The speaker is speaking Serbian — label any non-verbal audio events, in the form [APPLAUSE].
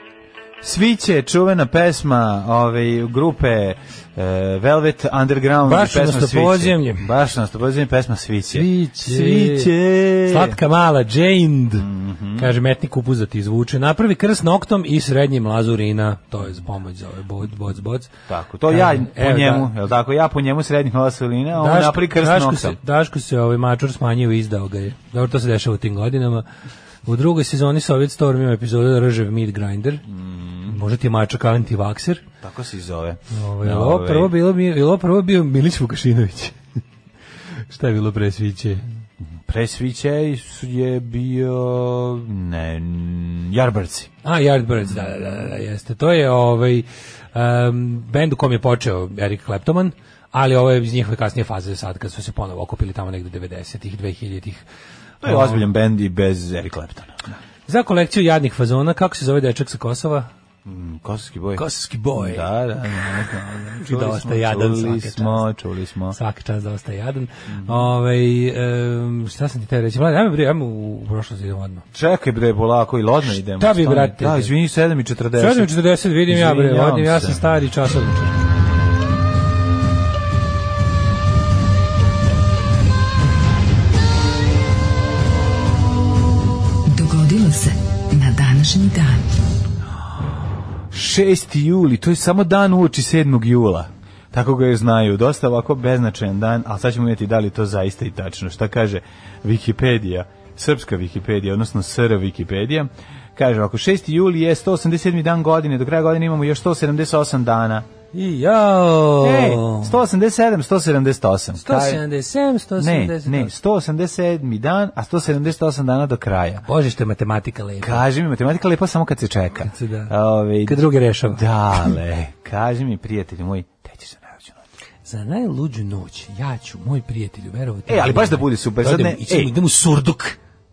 Sviće, čuvena pesma ove grupe e, Velvet Underground Baš i pesma nas na Sviće. podzemlje. Baš nas na podzemlje pesma Sviće. Sviće. Sviće. Mhm. Slatka mala Jane, mm -hmm. kaže metnik upuzati izvuče. Napravi krst noktom i srednjim lazurina. To je za pomoć za ovaj boc, boc, boc. Tako, to ja Evo, po evo, njemu, da. jel tako? Ja po njemu srednjih lasolina, a on Daško- napri krst Daško nokta. Se, Daško se ovaj mačur smanjio i izdao ga je. Dobro, to se dešava u tim godinama. U drugoj sezoni Soviet Storm ima epizodu Ržev Meat Grinder. Mhm. Možda ti je mačak antivakser. Tako se i zove. Ovo, je Na ovo ovaj- prvo bilo, mi- je ovo prvo bio Milić Vukašinović. [LAUGHS] Šta je bilo pre sviće? Presvićej su- je bio ne n- Jarbarci. A, Yardbirds, da, da, da, da, jeste. To je ovaj, um, bend u kom je počeo Eric Claptoman, ali ovo je iz njihove kasnije faze sad, kad su se ponovo okupili tamo negde 90-ih, 2000-ih. To je Ovo, ozbiljan bend i bez Eric Claptona. Za kolekciju jadnih fazona, kako se zove dečak sa Kosova? Mm, Kosovski boj. Kosovski boj. Da, da. da, da. Čuli dosta smo, jadan čuli svaka smo, čuli smo. Svaka čast da ostaje jadan. Mhm. Ovaj, em, šta sam ti te reći? Mladen, ajme, bre, ajmo u prošlost idemo odmah. Čekaj bre, polako i lodno idemo. Šta bi, stani. brate? Da, izvini, 7.40. 7.40 vidim ja, bre, Izvinjavam odjem, ja sam se. stari časovničar. Dogodilo se na današnji dan. 6. juli, to je samo dan uoči 7. jula. Tako ga je znaju. Dosta ovako beznačajan dan, ali sad ćemo vidjeti da li to zaista i tačno. Šta kaže Wikipedia, srpska Wikipedia, odnosno SR Wikipedia, kaže ako 6. juli je 187. dan godine, do kraja godine imamo još 178 dana. E, I jao! Ej, 187, 178. Kaj- 177, 178. Ne, ne, 187. dan, a 178 dana do kraja. Bože što je matematika lepa. Kaži mi, matematika lepa samo kad se čeka. se da. Ove, Kad druge rešava. Dale, kaži mi, prijatelju moj, te ćeš se najveću noć. Za najluđu noć ja ću, moj prijatelju, verovati. E, ali baš da bude super, sad ne- Idemo, idemo, ej. idemo u surduk.